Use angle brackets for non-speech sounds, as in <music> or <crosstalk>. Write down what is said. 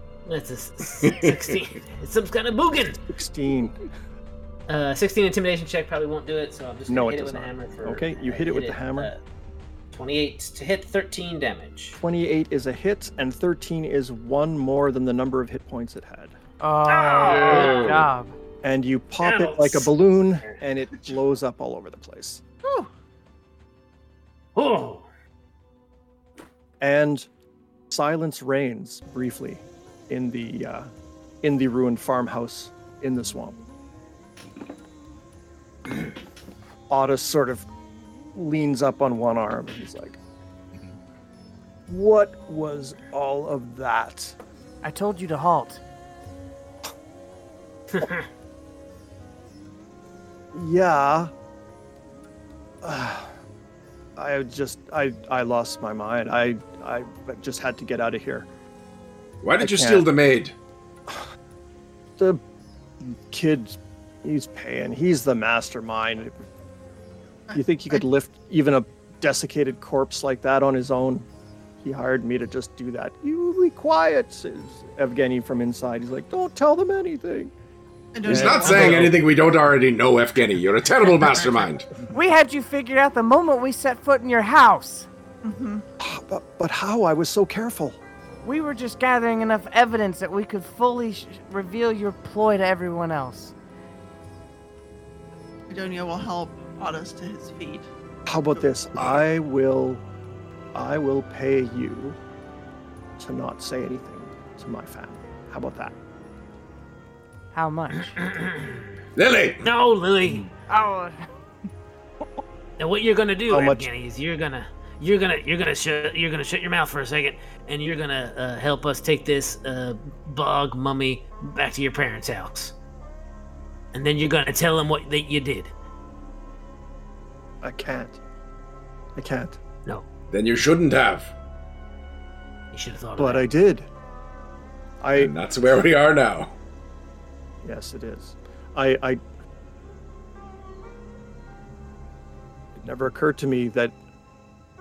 That's a s- <laughs> s- 16. it's some kind of boogan. 16. Uh, 16 intimidation check probably won't do it, so I'm just gonna No, it hit it does with not. a hammer. For, Okay, you I hit it with the hammer. uh, 28 to hit 13 damage. 28 is a hit, and 13 is one more than the number of hit points it had. Oh, Oh. good job. And you pop it Ow. like a balloon, and it blows up all over the place. Whew. Oh, And silence reigns briefly in the uh, in the ruined farmhouse in the swamp. <clears throat> Otis sort of leans up on one arm and he's like, "What was all of that?" I told you to halt. Yeah. <sighs> Ah, I just I I lost my mind. I I just had to get out of here. Why I did you steal can't. the maid? The kid, he's paying. He's the mastermind. You think he could lift even a desiccated corpse like that on his own? He hired me to just do that. You be quiet, says Evgeny from inside. He's like, don't tell them anything. <sighs> I don't He's know. not I'm saying a- anything we don't already know, Evgeny. You're a terrible mastermind. We had you figured out the moment we set foot in your house. Mhm. "Ah, But, but how? I was so careful. We were just gathering enough evidence that we could fully sh- reveal your ploy to everyone else. Idonia will help Otis to his feet. How about this? I will, I will pay you to not say anything to my family. How about that? <clears throat> How much? Lily! no, Lily. oh, Now what you're gonna do, How much- Evgeny, is you're gonna you're gonna you're gonna shut you're gonna shut your mouth for a second, and you're gonna uh, help us take this uh, bog mummy back to your parents' house, and then you're gonna tell them what that you did. I can't. I can't. No, Then you shouldn't have. you should have thought. But of I did. I And that's where we are now. yes, it is. I I. It never occurred to me that